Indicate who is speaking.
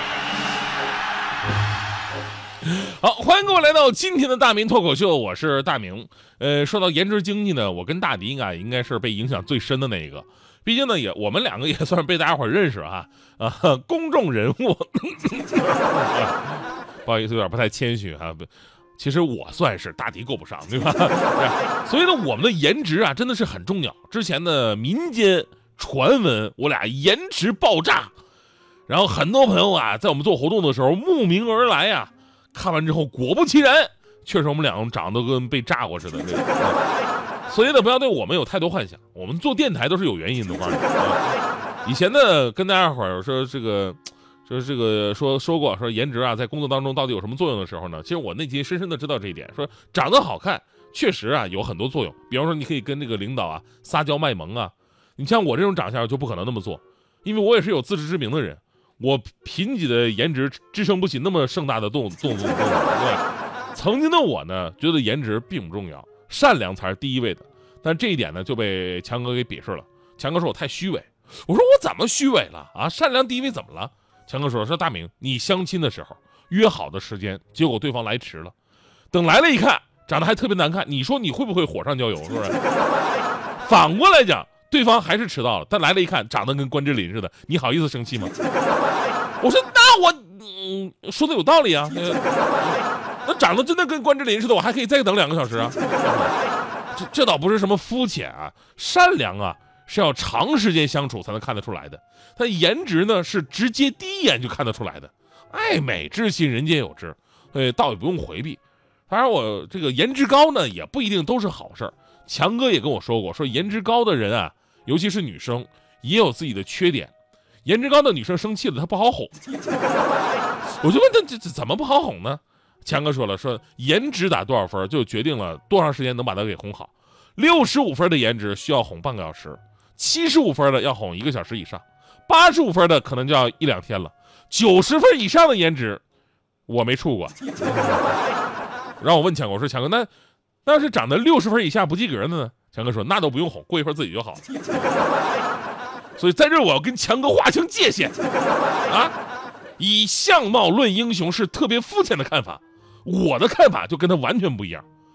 Speaker 1: 好，欢迎各位来到今天的大明脱口秀，我是大明。呃，说到颜值经济呢，我跟大迪啊，应该是被影响最深的那一个。毕竟呢，也我们两个也算是被大家伙认识啊啊，公众人物。不好意思，有点不太谦虚哈。不，其实我算是大迪够不上，对吧？所以呢，我们的颜值啊，真的是很重要。之前的民间传闻，我俩颜值爆炸，然后很多朋友啊，在我们做活动的时候慕名而来呀。看完之后，果不其然，确实我们两个长得跟被炸过似的。这个，所以呢，不要对我们有太多幻想。我们做电台都是有原因的，我告诉你。以前呢，跟大家伙儿说这个。就是这个说说过说颜值啊，在工作当中到底有什么作用的时候呢？其实我内心深深的知道这一点，说长得好看确实啊有很多作用。比方说，你可以跟这个领导啊撒娇卖萌啊。你像我这种长相就不可能那么做，因为我也是有自知之明的人，我贫瘠的颜值支撑不起那么盛大的动动作。对，曾经的我呢，觉得颜值并不重要，善良才是第一位的。但这一点呢，就被强哥给鄙视了。强哥说我太虚伪，我说我怎么虚伪了啊？善良第一位怎么了？强哥说：“说大明，你相亲的时候约好的时间，结果对方来迟了，等来了一看，长得还特别难看，你说你会不会火上浇油？是不是？反过来讲，对方还是迟到了，但来了一看，长得跟关之琳似的，你好意思生气吗？我说那我嗯说的有道理啊，那长得真的跟关之琳似的，我还可以再等两个小时啊。这这倒不是什么肤浅啊，善良啊。”是要长时间相处才能看得出来的，他颜值呢是直接第一眼就看得出来的。爱美之心，人皆有之，呃，倒也不用回避。当然，我这个颜值高呢，也不一定都是好事儿。强哥也跟我说过，说颜值高的人啊，尤其是女生，也有自己的缺点。颜值高的女生生气了，她不好哄。我就问他这这怎么不好哄呢？强哥说了，说颜值打多少分，就决定了多长时间能把她给哄好。六十五分的颜值需要哄半个小时。七十五分的要哄一个小时以上，八十五分的可能就要一两天了，九十分以上的颜值，我没处过。让我问强哥，我说强哥，那那要是长得六十分以下不及格的呢？强哥说那都不用哄，过一会儿自己就好了。所以在这我要跟强哥划清界限啊！以相貌论英雄是特别肤浅的看法，我的看法就跟他完全不一样。